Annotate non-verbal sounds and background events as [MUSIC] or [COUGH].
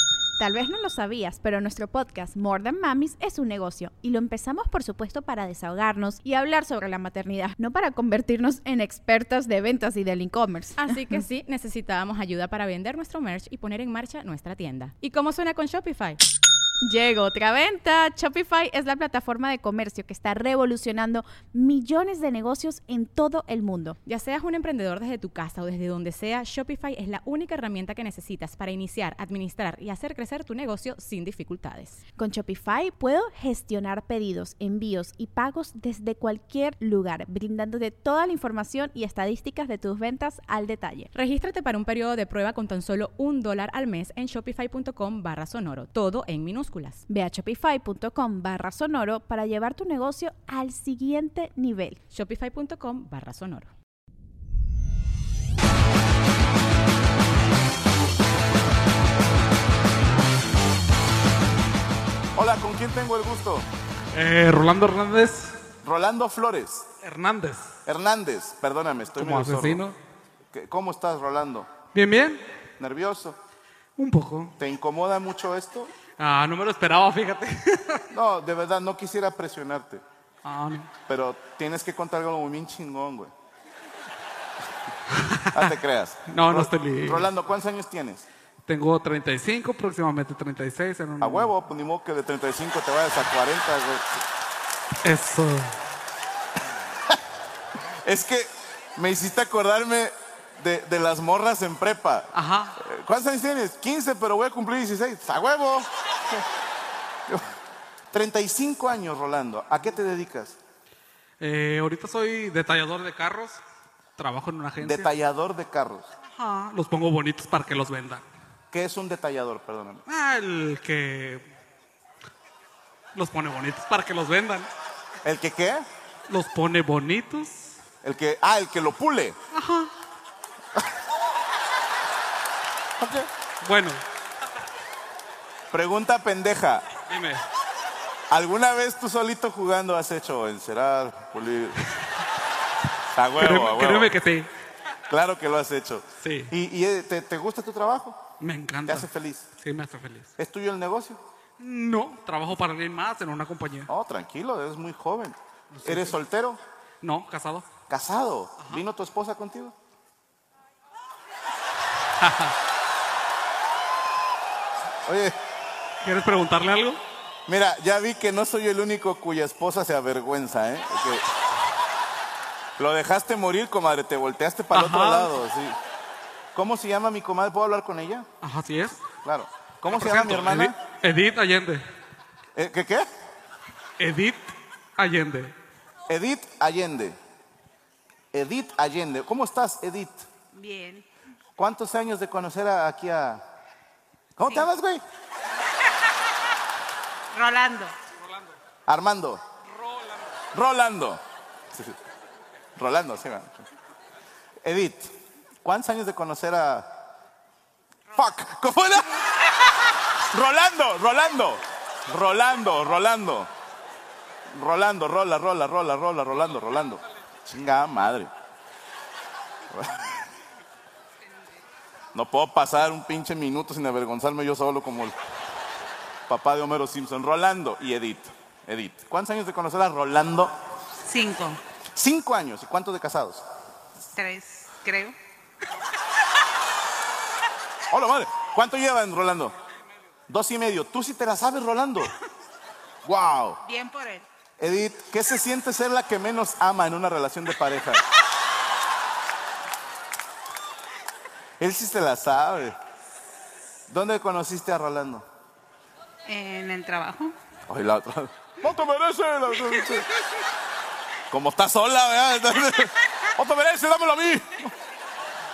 Tal vez no lo sabías, pero nuestro podcast More Than Mamis es un negocio y lo empezamos por supuesto para desahogarnos y hablar sobre la maternidad, no para convertirnos en expertas de ventas y del e-commerce. Así que sí, necesitábamos ayuda para vender nuestro merch y poner en marcha nuestra tienda. ¿Y cómo suena con Shopify? Llegó otra venta. Shopify es la plataforma de comercio que está revolucionando millones de negocios en todo el mundo. Ya seas un emprendedor desde tu casa o desde donde sea, Shopify es la única herramienta que necesitas para iniciar, administrar y hacer crecer tu negocio sin dificultades. Con Shopify puedo gestionar pedidos, envíos y pagos desde cualquier lugar, brindándote toda la información y estadísticas de tus ventas al detalle. Regístrate para un periodo de prueba con tan solo un dólar al mes en shopify.com barra sonoro, todo en minúsculas. Ve a shopify.com barra sonoro para llevar tu negocio al siguiente nivel. Shopify.com barra sonoro. Hola, ¿con quién tengo el gusto? Eh, Rolando Hernández. Rolando Flores. Hernández. Hernández, perdóname, estoy Como medio asesino. zorro. ¿Qué- ¿Cómo estás, Rolando? Bien, bien. ¿Nervioso? Un poco. ¿Te incomoda mucho esto? Ah, no me lo esperaba, fíjate. No, de verdad, no quisiera presionarte, [LAUGHS] Ah, no. pero tienes que contar algo muy bien chingón, güey. [LAUGHS] Ah, te creas. [LAUGHS] No, no Ro- estoy libre. Rolando, ¿cuántos años tienes? Tengo 35, próximamente 36. En un... A huevo, pues ni modo que de 35 te vayas a 40, güey. Eso. Es que me hiciste acordarme de, de las morras en prepa. Ajá. Eh, ¿Cuántos años tienes? 15, pero voy a cumplir 16. ¡A [LAUGHS] huevo! 35 años, Rolando. ¿A qué te dedicas? Eh, ahorita soy detallador de carros. Trabajo en una agencia. Detallador de carros. Ajá. Los pongo bonitos para que los vendan. ¿Qué es un detallador? Perdóname. Ah, el que los pone bonitos para que los vendan. ¿El que qué? Los pone bonitos. El que. Ah, el que lo pule. Ajá. Ok. Bueno, Pregunta pendeja. dime. ¿Alguna vez tú solito jugando has hecho encerar, pulir? A huevo, a créeme, huevo. créeme que sí. Claro que lo has hecho. Sí. ¿Y, y, eh, te, te gusta tu trabajo? Me ¿Te encanta. hace feliz? Sí, me hace feliz. ¿Es tuyo el negocio? No, trabajo para alguien más en una compañía. Oh, tranquilo, eres muy joven. ¿Eres soltero? No, casado. Casado. ¿Vino tu esposa contigo? [LAUGHS] Oye, ¿Quieres preguntarle algo? mira, ya vi que no soy el único cuya esposa se avergüenza, ¿eh? Que- Lo dejaste morir, comadre, te volteaste para el otro Ajá. lado, sí. ¿Cómo se llama mi comadre? ¿Puedo hablar con ella? Ajá, así es. Claro. ¿Cómo Me se llama mi presento, hermana? Edith, Edith Allende. Eh, ¿Qué qué? Edith Allende. Edith Allende. Edith Allende. ¿Cómo estás, Edith? Bien. ¿Cuántos años de conocer a- aquí a... ¿Cómo te llamas, güey? Rolando. Armando. Rolando. Sí, sí. Rolando, sí, man. Edith, ¿cuántos años de conocer a. Fuck, ¿cómo era? Rolando, Rolando. Rolando, Rolando. Rolando, rola, rola, rola, rola, Rolando, Rolando. Chingada madre. No puedo pasar un pinche minuto sin avergonzarme yo solo como el papá de Homero Simpson. Rolando y Edith. Edith. ¿Cuántos años de conocer a Rolando? Cinco. Cinco años. ¿Y cuántos de casados? Tres, creo. Hola, madre. ¿Cuánto llevan, Rolando? Dos y medio. Tú sí te la sabes, Rolando. Wow. Bien por él. Edith, ¿qué se siente ser la que menos ama en una relación de pareja? Él sí se la sabe. ¿Dónde conociste a Rolando? En el trabajo. Ay, la otra. No te mereces. La otra dice, Como estás sola, ¿verdad? Entonces, [LAUGHS] No te mereces, dámelo a mí.